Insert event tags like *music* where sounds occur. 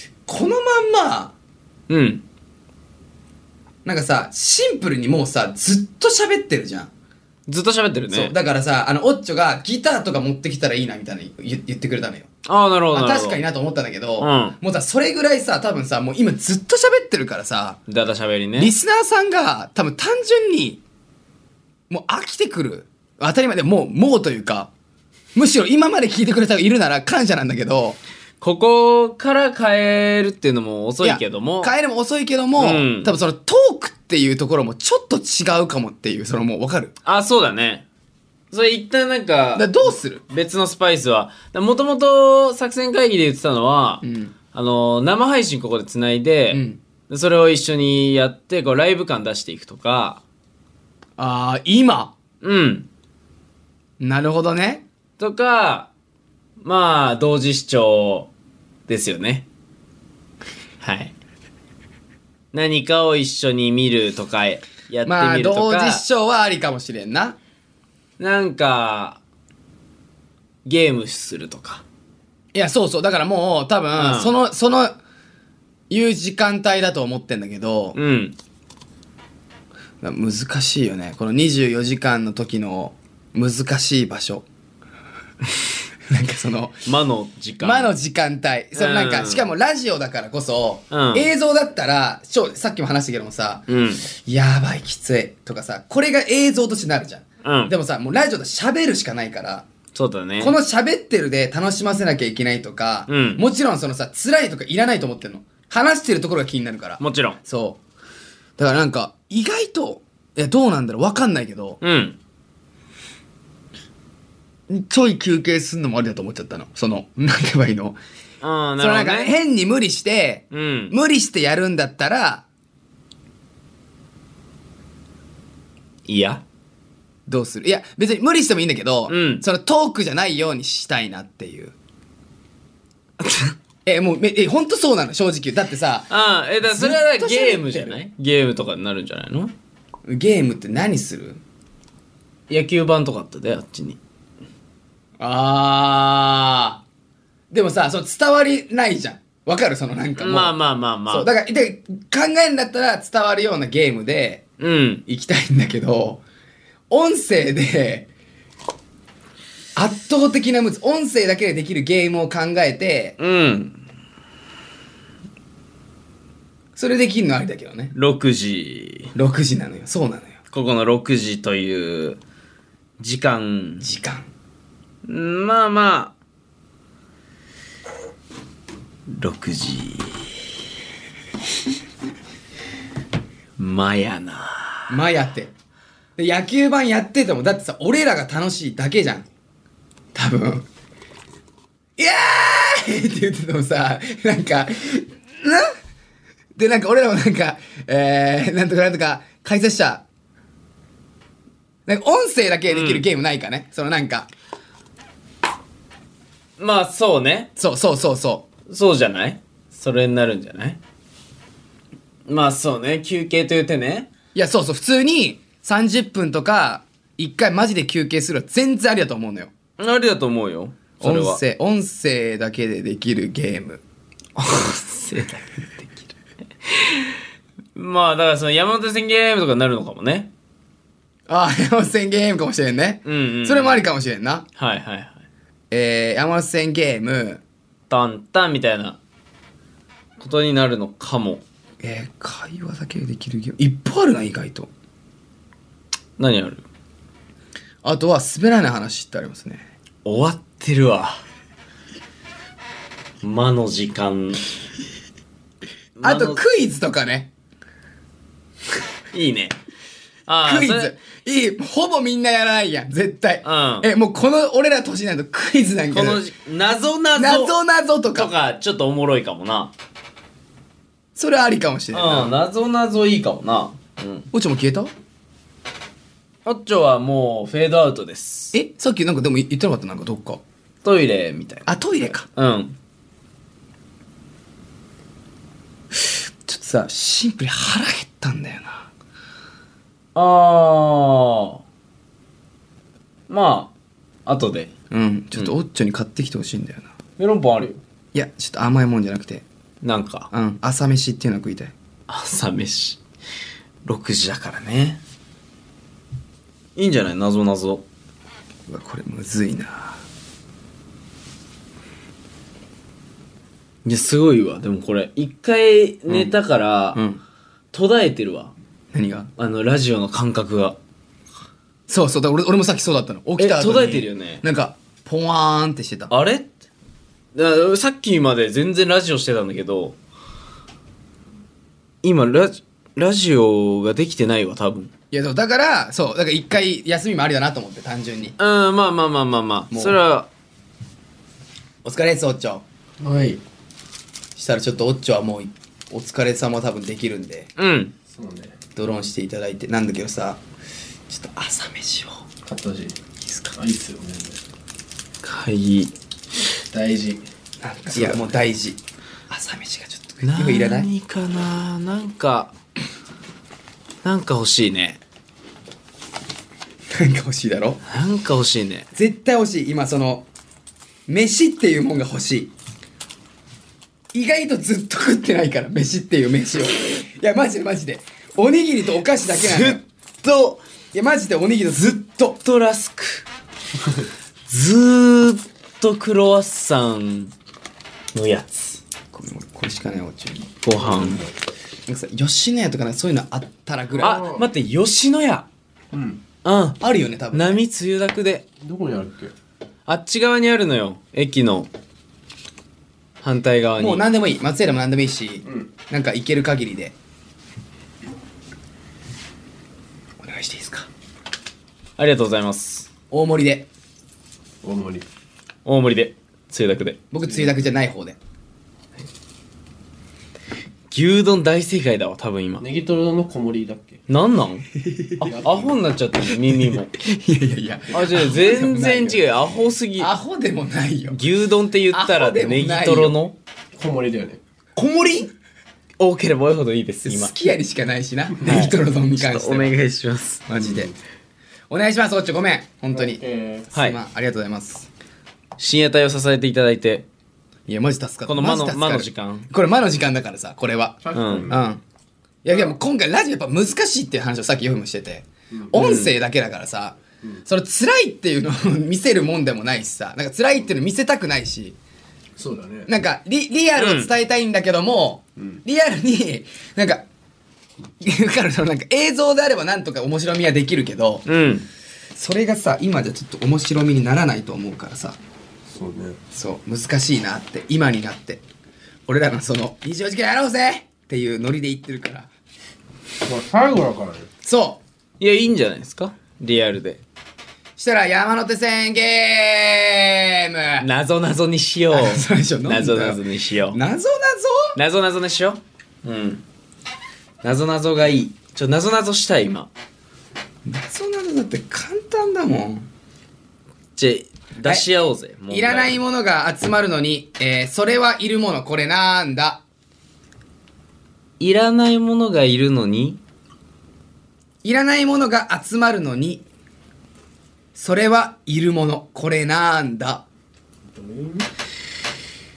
このまんま、うんなんかさ、シンプルにもうさ、ずっと喋ってるじゃん。ずっと喋ってるそうねだからさ、あの、オッチョがギターとか持ってきたらいいなみたいな言言ってくれたのよ。ああなるほどあなるほ確どかになと思ったんだけど、うんもうさ、それぐらいさ、多分さ、もう今ずっと喋ってるからさ、だだ喋りねリスナーさんが多分単純に、もう飽きてくる。当たり前でもう、もうというか、むしろ今まで聞いてくれた人がいるなら感謝なんだけど、ここから変えるっていうのも遅いけどもいや帰るも遅いけども、うん多分そのトークっていうところもちょっと違うかもっていう、そのもうわかる。あそうだねそれ一旦なんだかからどうする別のスパイスはもともと作戦会議で言ってたのは、うん。あの生配信ここでつないで、うんでそれを一緒にやってこうライブ感出していくとかああ、今。うんなるほどね。とかまあ同時視聴ですよねはい何かを一緒に見るとかやってみるとか、まあ、同時視聴はありかもしれんな。なんかゲームするとかいや、そうそう。だからもう、多分、うんその、その、いう時間帯だと思ってんだけど、うん難しいよね。この24時間の時の難しい場所。 *laughs* なんかその、魔の時間魔の時間帯。そのなんか、うんしかもラジオだからこそ、うん映像だったら、ちょさっきも話したけどもさ、うんやばい、きつい。とかさ、これが映像としてなるじゃん。うんでもさ、もうラジオで喋るしかないから、そうだねこの喋ってるで楽しませなきゃいけないとか、うんもちろんそのさ、辛いとかいらないと思ってんの。話してるところが気になるから。もちろんそう。だからなんか、意外と、いや、どうなんだろうわかんないけど、うんちょい休憩すんのもありだと思っちゃったの。その、なんて言えばいいの。ああそなるのなんほどか、ね変に無理して、うん無理してやるんだったら、いやどうするいや、別に無理してもいいんだけど、うんそのトークじゃないようにしたいなっていう。 *laughs* え、もう、めえ、ほんとそうなの、正直。だってさ、ああえだからそれはだずかっと喋らってるゲームじゃないゲームとかになるんじゃないのゲームって何する野球盤とかあったであっちにあー。でもさ、その伝わりないじゃん。わかるそのなんかもう。まあまあまあまあそう。だから、で考えるんだったら伝わるようなゲームでうん行きたいんだけど、音声で、圧倒的なむず、音声だけでできるゲームを考えて、うんそれできるのありだけどね。 6時6時なのよ。そうなのよ。ここの6時という時間時間。まあまあ6時まやなまあやって。で、野球版やってても、だってさ、俺らが楽しいだけじゃん。多分。イエーイって言っててもさ、なんか、なで、なんか俺らもなんか、えー、なんとかなんとか、解説者。なんか音声だけできるゲームないかね、そのなんか、まあそうねそうそうそうそそうじゃないそれになるんじゃないまあそうね休憩という手ねう。いや、そうそう、普通に30分とか、一回マジで休憩するは全然ありだと思うのよ。あれだと思うよそれは音声、音声だけでできるゲーム。音声だけできるまあだからその山手線ゲームとかになるのかもねあー、山手線ゲームかもしれんね。うんうんうんそれもありかもしれんな。はいはいはいえー、山手線ゲーム、タンタンみたいなことになるのかもえー、会話だけでできるゲーム。いっぱいあるな、意外と。何あるあとは、滑らない話ってありますね。終わってるわ魔の時間あと、魔のクイズとかね。いいねあークイそズれ。いい、ほぼみんなやらないやん、絶対。うんえ、もうこの、俺ら年になるとクイズなんかこやるのじ謎謎謎謎とか。とかちょっとおもろいかもなそれはありかもしれんなうん謎謎いいかもなうんおちょも消えたオッチョはもうフェードアウトですえ、さっきなんかでも言ってなかったなんかどっか。トイレみたいあ、トイレか。なうんちょっとさ、シンプルに腹減ったんだよな。ああ。まあ、後で。うん。ちょっとオッチョに買ってきてほしいんだよな。メロンパンあるよ。いや、ちょっと甘いもんじゃなくて、なんか、うん。朝飯っていうのは食いたい。朝飯。6時だからね。いいんじゃない謎謎。うわ、これむずいな。いや、すごいわ。でもこれ、一回寝たから、うん。途絶えてるわ。何があの、ラジオの感覚が。そうそう、だから俺俺もさっきそうだったの。起きた後に。え途絶えてるよねなんか、ポワーンってしてた。あれってださっきまで全然ラジオしてたんだけど、今、ラジ、ラジオができてないわ、多分。いや、そうだから、そう、だから一回休みもありだなと思って、単純に。うん、まあまあまあまあまあ。もうそれは、お疲れです、オッチョ。はいしたらちょっとオッチョはもう、お疲れ様多分できるんで、うん。そうねドローンしていただいて、なんだけどさ、ちょっと朝飯を。買ったしいいですかいいっすよ全然会議。大事なんかいや、もう大事。朝飯がちょっと食い、今いらない何かななんか、なんか欲しいね。なんか欲しいだろなんか欲しいね。絶対欲しい今その飯っていうもんが欲しい意外とずっと食ってないから飯っていう飯をいやマジでマジでおにぎりとお菓子だけなのよずっと、いやマジでおにぎりとずっとずっとラスク。ずーっとクロワッサンのやつ。これこれしかないお中にごな飯。んかさ吉野家とかなんかそういうのあったらぐらいああ、待って、吉野家。うんうん。るよね多分波梅雨だくで。どこにあるっけあっち側にあるのよ。駅の。反対側に。もう何でもいい松枝も何でもいいし、うんなんか行ける限りでお願いしていいですかありがとうございます。大盛りで大盛り大盛りで。梅雨だくで。僕つゆだくじゃない方で牛丼大正解だわ、多分今。ネギトロの小盛りだっけなんなんあ、アホになっちゃったね耳も。いやいやいやあ、じゃあ全 *laughs* 然違う。アホすぎ。アホでもないよ。牛丼って言ったアらホでもなネいギよトロの小盛りだよね小盛り多ければ多いほどいいです、今好。きやりしかないしな。ネギトロ丼に関しては。お願いします。マジで。お願いします、おっちょ。ごめん。本当に。すいえーはいませんありがとうございます。深夜帯を支えていただいて、いや、マジ助かる。この魔のマジ助かる魔の時間。これ魔の時間だからさ、これは。確かにう。うんねいや、でも今回ラジオやっぱ難しいっていう話をさっきよくもしててうん。音声だけだからさ、その辛いっていうのを見せるもんでもないしさ、なんか辛いっていうの見せたくないし、そうだねなんかリリアルを伝えたいんだけども、リアルになんかわかるそのなんか映像であればなんとか面白みはできるけどうん。それがさ今じゃちょっと面白みにならないと思うからさそうねそう難しいなって今になって俺らのその「24時間やろうぜ!」っていうノリで言ってるからまあ最後だからねそういや、いいんじゃないですかリアルで。したら山手線ゲームなぞなぞにしよあそうでしょう。なんだよなぞなぞにしよう。謎謎なぞなぞにしよう。うん。なぞなぞがいい。ちょ、なぞなぞしたい、今。謎謎だって簡単だもんじゃ、出し合おうぜ。問題いらないものが集まるのに、えーそれはいるもの、これなんだ。いらないものがいるのに、いらないものが集まるのに、それはいるもの、これなんだ。